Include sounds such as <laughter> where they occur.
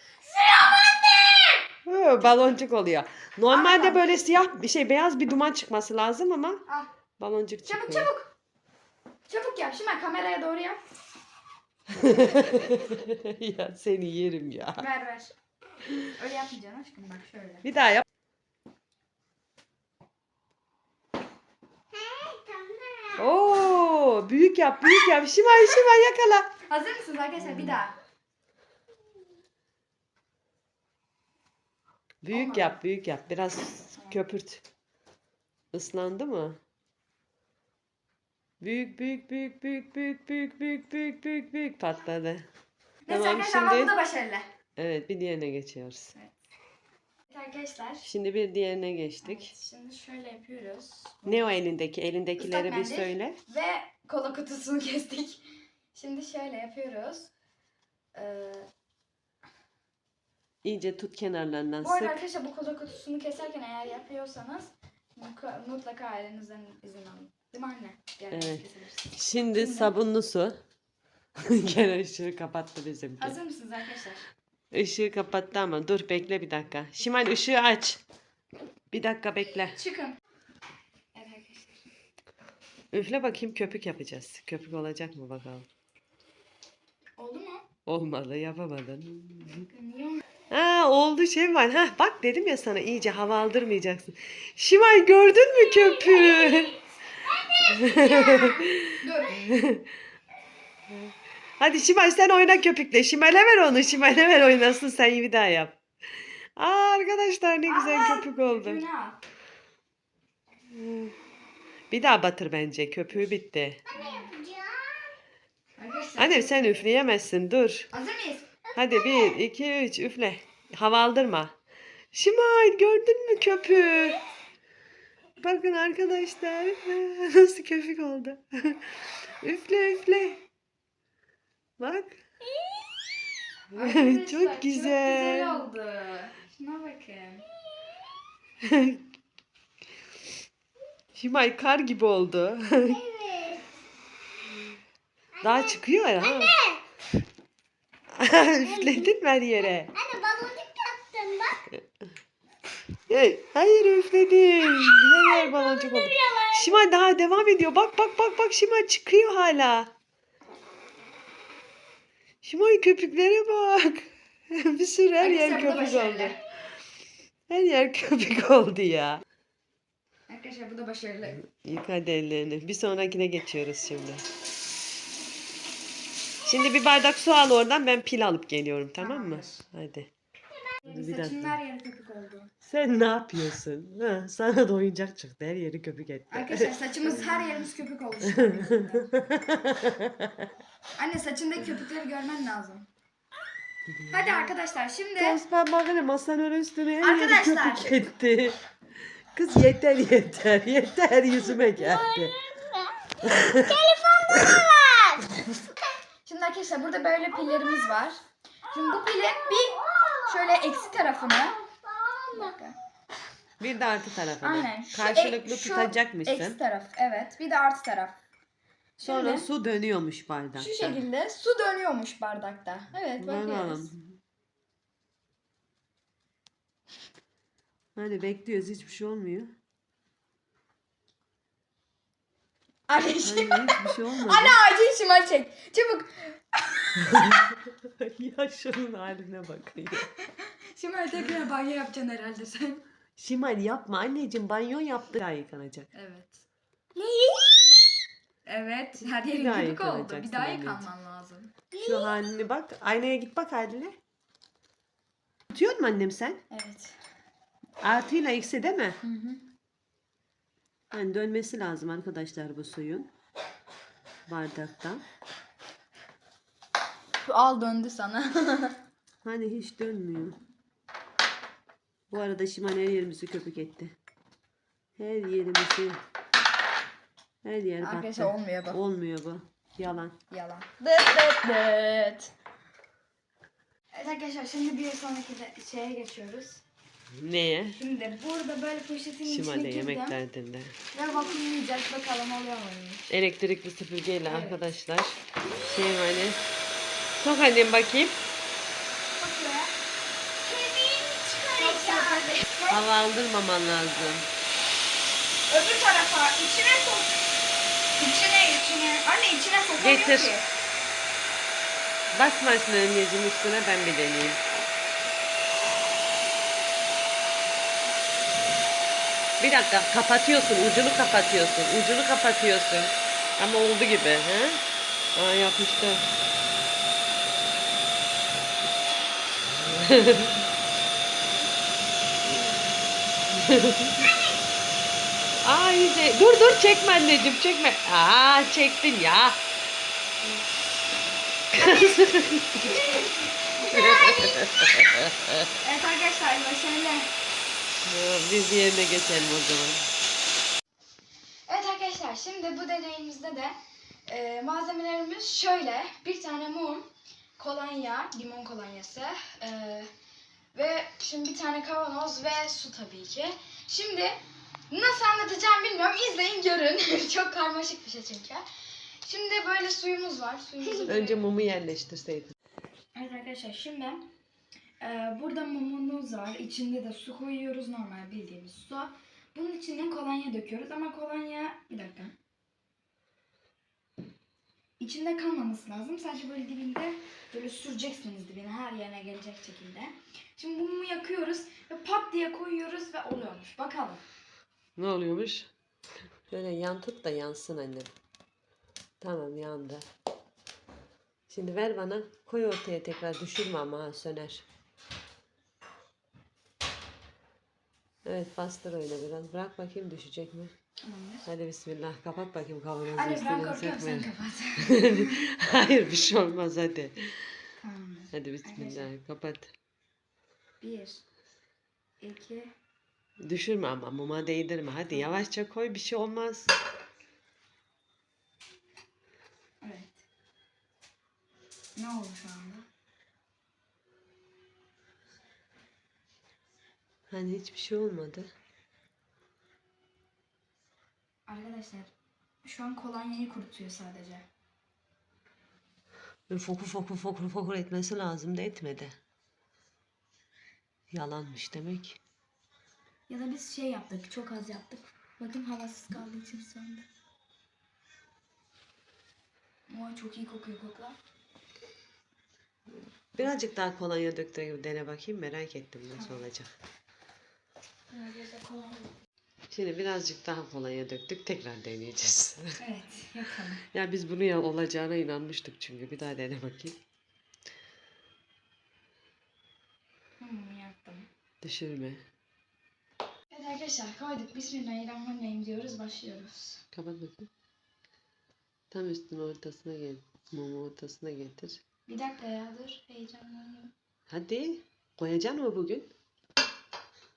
Hı, baloncuk oluyor. Normalde böyle siyah bir şey beyaz bir duman çıkması lazım ama. Ah. Baloncuk çıkıyor. Çabuk çabuk. Çabuk yap. Şimdi kameraya doğru yap. <laughs> ya seni yerim ya. Ver ver. Öyle yapmayacaksın aşkım bak şöyle. Bir daha yap. Oo, büyük yap, büyük yap. Şimay, şimay yakala. Hazır mısınız arkadaşlar? Bir daha. Büyük Olmadı. yap, büyük yap. Biraz köpürt. Islandı mı? Büyük büyük büyük büyük büyük büyük büyük büyük büyük büyük patladı. Neyse Tamam arkadaşlar şimdi bu da başarılı. evet bir diğerine geçiyoruz. Evet arkadaşlar. Şimdi bir diğerine geçtik. Evet, şimdi şöyle yapıyoruz. Ne o elindeki? Elindekileri bir söyle. Ve kola kutusunu <laughs> kestik. Şimdi şöyle yapıyoruz. Ee, İyice tut kenarlarından bu arada sık. arkadaşlar bu kola kutusunu keserken eğer yapıyorsanız mutlaka ailenizden izin alın. Değil mi anne? Yani Evet. kesebilirsin. Şimdi Şimdi- sabunlu su. <laughs> Gene ışığı kapattı bizimki. Hazır mısınız arkadaşlar? Işığı kapattı ama dur bekle bir dakika. Şimal ışığı aç. Bir dakika bekle. Çıkın. Evet arkadaşlar. Üfle bakayım köpük yapacağız. Köpük olacak mı bakalım. Oldu mu? Olmadı yapamadın. Niye olmadı? Ha oldu şey var. Ha bak dedim ya sana iyice hava aldırmayacaksın. Şimal gördün mü köpüğü? Dur. Hadi Şimal sen oyna köpükle. Şimal'e ver onu. Şimal'e ver oynasın sen bir daha yap. Aa arkadaşlar ne güzel Aa, köpük oldu. Bir daha batır bence. Köpüğü bitti. Annem sen üfleyemezsin dur. Hazır mıyız? Hadi bir, iki, üç üfle. Hava aldırma. Şimal gördün mü köpüğü? Bakın arkadaşlar <laughs> nasıl köpük oldu. <laughs> üfle üfle. Bak. Çok güzel. Çok güzel oldu. Şuna bakın. <laughs> Şimal kar gibi oldu. Evet. Daha çıkıyor ya. ha. Üfledin mi her yere? Anne baloncuk yaptım bak. Hey, hayır üfledin. Her yer baloncuk oldu. Şimal daha devam ediyor. Bak bak bak bak Şimal çıkıyor hala. Şimal köpüklere bak. <laughs> Bir sürü her yer bu da köpük oldu. Her yer köpük oldu ya. Arkadaşlar bu da başarılı. Yıka hadi ellerini. Bir sonrakine geçiyoruz şimdi. Şimdi bir bardak su al oradan ben pil alıp geliyorum tamam mı? Hadi. Hadi bir Saçımın dakika. her yeri köpük oldu. Sen ne yapıyorsun? Ha, sana da oyuncak çıktı. Her yeri köpük etti. Arkadaşlar saçımız her yerimiz köpük oldu. şu an yüzünden. Anne saçındaki köpükleri görmen lazım. Hadi arkadaşlar şimdi Toz ben bakın masanın üstüne her yeri Arkadaşlar. köpük etti. Kız yeter yeter yeter yüzüme geldi. şimdi arkadaşlar burada böyle pillerimiz var. Şimdi bu pilin bir şöyle eksi tarafını Bir dakika. Bir de artı tarafına. Aynen. Şu Karşılıklı e- şu tutacakmışsın. Eksi taraf evet. Bir de artı taraf. Sonra Şimdi su dönüyormuş bardakta. şu şekilde su dönüyormuş bardakta. Evet bakıyoruz. Hadi bekliyoruz hiçbir şey olmuyor. Anne, hiçbir şey olmadı. Anne acil şimal çek. Çabuk. <laughs> ya şunun haline bakın ya. Şimal tekrar banyo yapacaksın herhalde sen. Şimal yapma anneciğim banyo yaptı. Daha yıkanacak. Evet. Evet, her Bir yerin daha köpük oldu. yıkanacaksın Bir daha yıkanman lazım. Şu haline bak. Aynaya git bak haline. Tutuyor mu annem sen? Evet. Artıyla eksi değil mi? Hı hı. Yani dönmesi lazım arkadaşlar bu suyun. Bardaktan. Al döndü sana. <laughs> Hani hiç dönmüyor. Bu arada Şimal her yerimizi köpük etti. Her yerimizi. Her yer battı. Arkadaşlar olmuyor bu. Olmuyor bu. Yalan. Yalan. Dıt dıt dıt. Evet arkadaşlar şimdi bir sonraki de şeye geçiyoruz. Neye? Şimdi burada böyle poşetin Şimal içine girdim. yemek derdinde. Ve vakumlayacağız bakalım oluyor muymuş. Elektrikli süpürgeyle Evet. arkadaşlar. Şey hani. Sok annem bakayım. Hava aldırmaman lazım. Öbür tarafa içine sok. İçine içine. Anne içine sokamıyor Getir. ki. Basma şunu anneciğim üstüne ben bir deneyeyim. Bir dakika kapatıyorsun ucunu kapatıyorsun ucunu kapatıyorsun ama oldu gibi he? Aa yapıştı. <laughs> Aa iyice. Dur dur çekme anneciğim çekme. Aa çektin ya. <laughs> Evet arkadaşlar başarılı. Biz diğerine geçelim o zaman. Evet arkadaşlar şimdi bu deneyimizde de e, malzemelerimiz şöyle. Bir tane mum, kolonya, limon kolonyası e, ve şimdi bir tane kavanoz ve su tabii ki. Şimdi nasıl anlatacağım bilmiyorum. İzleyin görün. <laughs> Çok karmaşık bir şey çünkü. Şimdi böyle suyumuz var. Suyumuzu Önce mumu yerleştirseydin. Evet arkadaşlar şimdi e, burada mumumuz var. İçinde de su koyuyoruz. Normal bildiğimiz su. Bunun içine kolonya döküyoruz ama kolonya bir dakika. İçinde kalmaması lazım. Sadece böyle dibinde böyle süreceksiniz dibine her yerine gelecek şekilde. Şimdi mumu yakıyoruz ve pat diye koyuyoruz ve oluyormuş. Bakalım. Ne oluyormuş? Şöyle yan da yansın annem. Tamam yandı. Şimdi ver bana. Koy ortaya tekrar düşürme ama ha, söner. Evet bastır öyle biraz. Bırak bakayım düşecek mi? Hadi bismillah. Kapat bakayım kavanozu. Anne ben korkuyorum sen kapat. <laughs> Hayır bir şey olmaz hadi. Tamamdır. Hadi bismillah kapat. Bir, iki, Düşürme ama muma değdirme. Hadi yavaşça koy bir şey olmaz. evet. Ne oldu şu anda? Hani hiçbir şey olmadı. Arkadaşlar şu an kolonyayı kurutuyor sadece. Böyle fokur fokur fokur fokur etmesi lazım da etmedi. Yalanmış demek. Ya da biz şey yaptık, çok az yaptık. Bakın havasız kaldığı için şu anda. Oy çok iyi kokuyor kokla. Birazcık daha kolonya döktüğü gibi dene bakayım merak ettim nasıl olacak. Kolonya. Şimdi birazcık daha kolonya döktük tekrar deneyeceğiz. Evet yakalım. <laughs> ya biz bunun ya olacağına inanmıştık çünkü bir daha dene bakayım. Hmm, yaktım. Düşürme. Evet arkadaşlar koyduk. Bismillahirrahmanirrahim diyoruz. Başlıyoruz. Kapat bakayım. Tam üstün ortasına gel. Mumu ortasına getir. Bir dakika ya dur. Heyecanlanıyorum. Hadi. Koyacaksın mı bugün?